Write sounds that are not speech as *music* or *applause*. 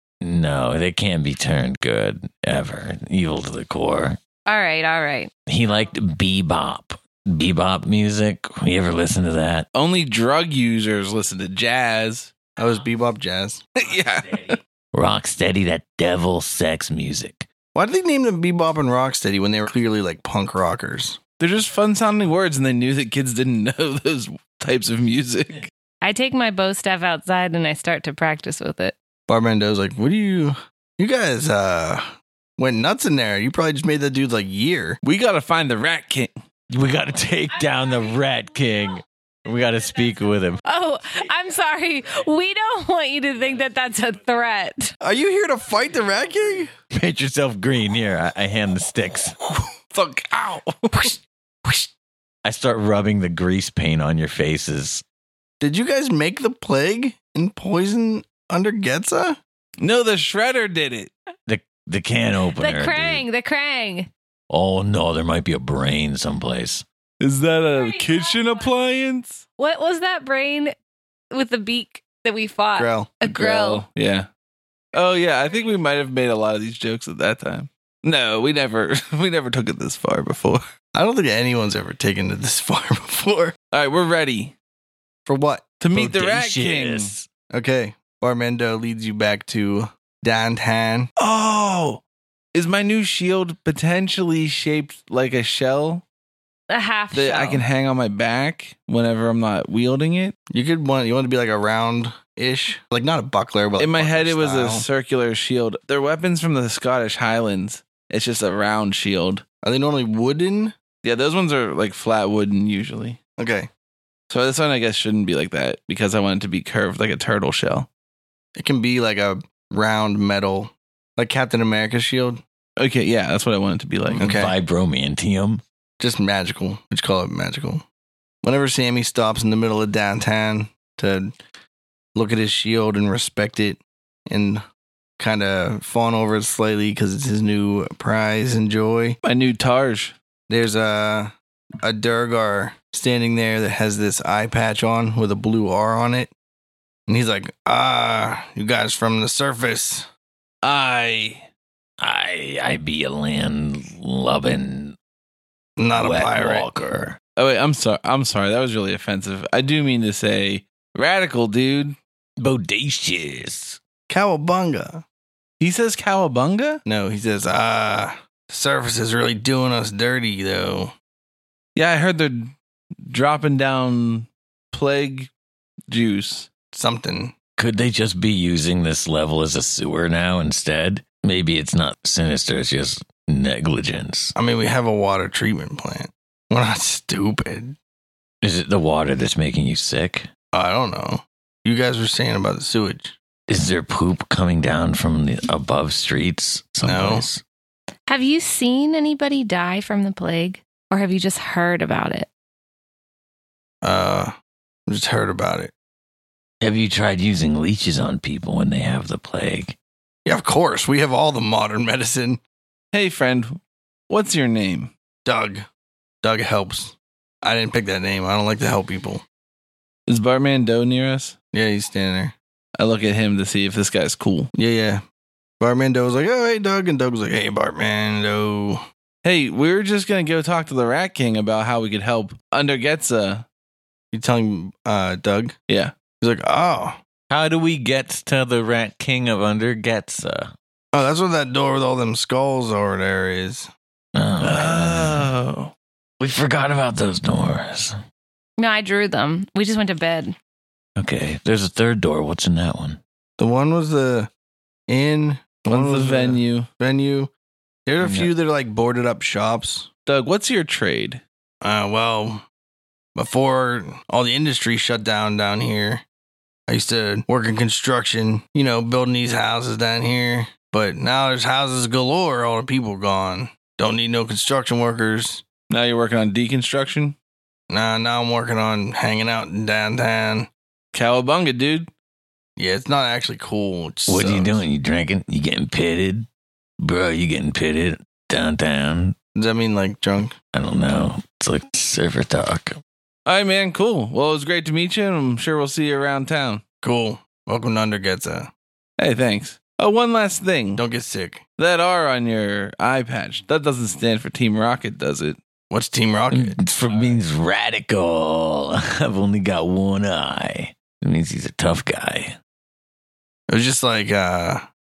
No, they can't be turned good ever. Evil to the core. All right, all right. He liked bebop. Bebop music. You ever listen *laughs* to that? Only drug users listen to jazz. That was bebop jazz. *laughs* yeah. Rocksteady, that devil sex music. Why did they name them bebop and rocksteady when they were clearly like punk rockers? They're just fun sounding words, and they knew that kids didn't *laughs* know those types of music. I take my bow staff outside and I start to practice with it. Barbendo's like, what do you, you guys, uh, went nuts in there. You probably just made that dude like year. We gotta find the Rat King. We got to take down the Rat King. We got to speak with him. Oh, I'm sorry. We don't want you to think that that's a threat. Are you here to fight the rat king? Paint yourself green. Here, I, I hand the sticks. Fuck out. I start rubbing the grease paint on your faces. Did you guys make the plague and poison under Getza? no, the Shredder did it. The the can The opener. dude. Krang, the Krang. Oh no, there might be a brain someplace. Is that a Right, kitchen that one. appliance? What was that brain with the beak that we fought? Grell. A grill. Yeah. Oh yeah, I think we might have made a lot of these jokes at that time. No, we never *laughs* we never took it this far before. I don't think anyone's ever taken it this *laughs* far before. All right, we're ready For what? to meet the Rat King. Bodacious. Okay. Barmendo leads you back to downtown. Oh, is my new shield potentially shaped like a shell A half that shell. I can hang on my back whenever I'm not wielding it? You could want you want to be like a round ish, like not a buckler, but In my like head, it buckler was a style. circular shield. They're weapons from the Scottish Highlands. It's just a round shield. Are they normally wooden? Yeah, those ones are like flat wooden usually. Okay, So this one, I guess, shouldn't be like that because I want it to be curved like a turtle shell. it can be like a round metal, like Captain America's shield, Okay, yeah, that's what I want it to be like. Okay. Vibromantium. just magical. Would you call it magical? Whenever Sammy stops in the middle of downtown to look at his shield and respect it and kind of fawn over it slightly because it's his new prize and joy, My new Tarj. there's a a Durgar standing there that has this eye patch on with a blue R on it. And he's like, ah, you guys from the surface. I I I be a land loving Not a wet pirate. walker. Oh wait, I'm sorry. I'm sorry. That was really offensive. I do mean to say radical, dude. Bodacious. Cowabunga. He says cowabunga. No, he says, ah, the surface is really doing us dirty, though. Yeah, I heard they're dropping down plague juice. Something. Could they just be using this level as a sewer now instead? Maybe it's not sinister, it's just negligence. I mean, we have a water treatment plant. We're not *laughs* stupid. Is it the water that's making you sick? I don't know. You guys were saying about the sewage. Is there poop coming down from the above streets someplace? Have you seen anybody die from the plague or have you just heard about it? Uh, I just heard about it. Have you tried using leeches on people when they have the plague? Yeah, of course. We have all the modern *laughs* medicine. Hey, friend, what's your name? Doug. Doug helps. I didn't pick that name. I don't like to help people. Is Bartman Doe near us? Yeah, he's standing there. I look at him to see if this guy's cool. Yeah, yeah. Bartmando was like, oh, hey, Doug. And Doug was like, hey, Bartmando. Hey, we were just gonna go talk to the Rat King about how we could help Undergetza. You telling uh, Doug? Yeah. He's like, oh. How do we get to the Rat King of Undergetza? Oh, that's where that door with all them skulls over there is. Oh, Oh. we forgot about those doors. No, I drew them. We just went to bed. Okay, there's a third door. What's in that one? The one was the inn. one What's the was venue? venue. There are a Yeah. few that are like boarded up shops. Doug, what's your trade? Uh, well, before all the industry shut down down here, I used to work in construction, you know, building these houses down here. But now there's houses galore, all the people gone. Don't need no construction workers. Now you're working on deconstruction? Nah, now I'm working on hanging out in downtown. Cowabunga, dude. Yeah, it's not actually cool. It What are you sucks. doing? You drinking? You getting pitted? Bro, you getting pitted downtown? Does that mean like drunk? I don't know. It's like surfer talk. All right, man. Cool. Well, it was great to meet you, and I'm sure we'll see you around town. Cool. Welcome to Undergetza. Hey, thanks. Oh, one last thing. Don't get sick. That R on your eye patch, that doesn't stand for Team Rocket, does it? What's Team Rocket? It for means radical. *laughs* I've only got one eye. It means he's a tough guy. It was just like uh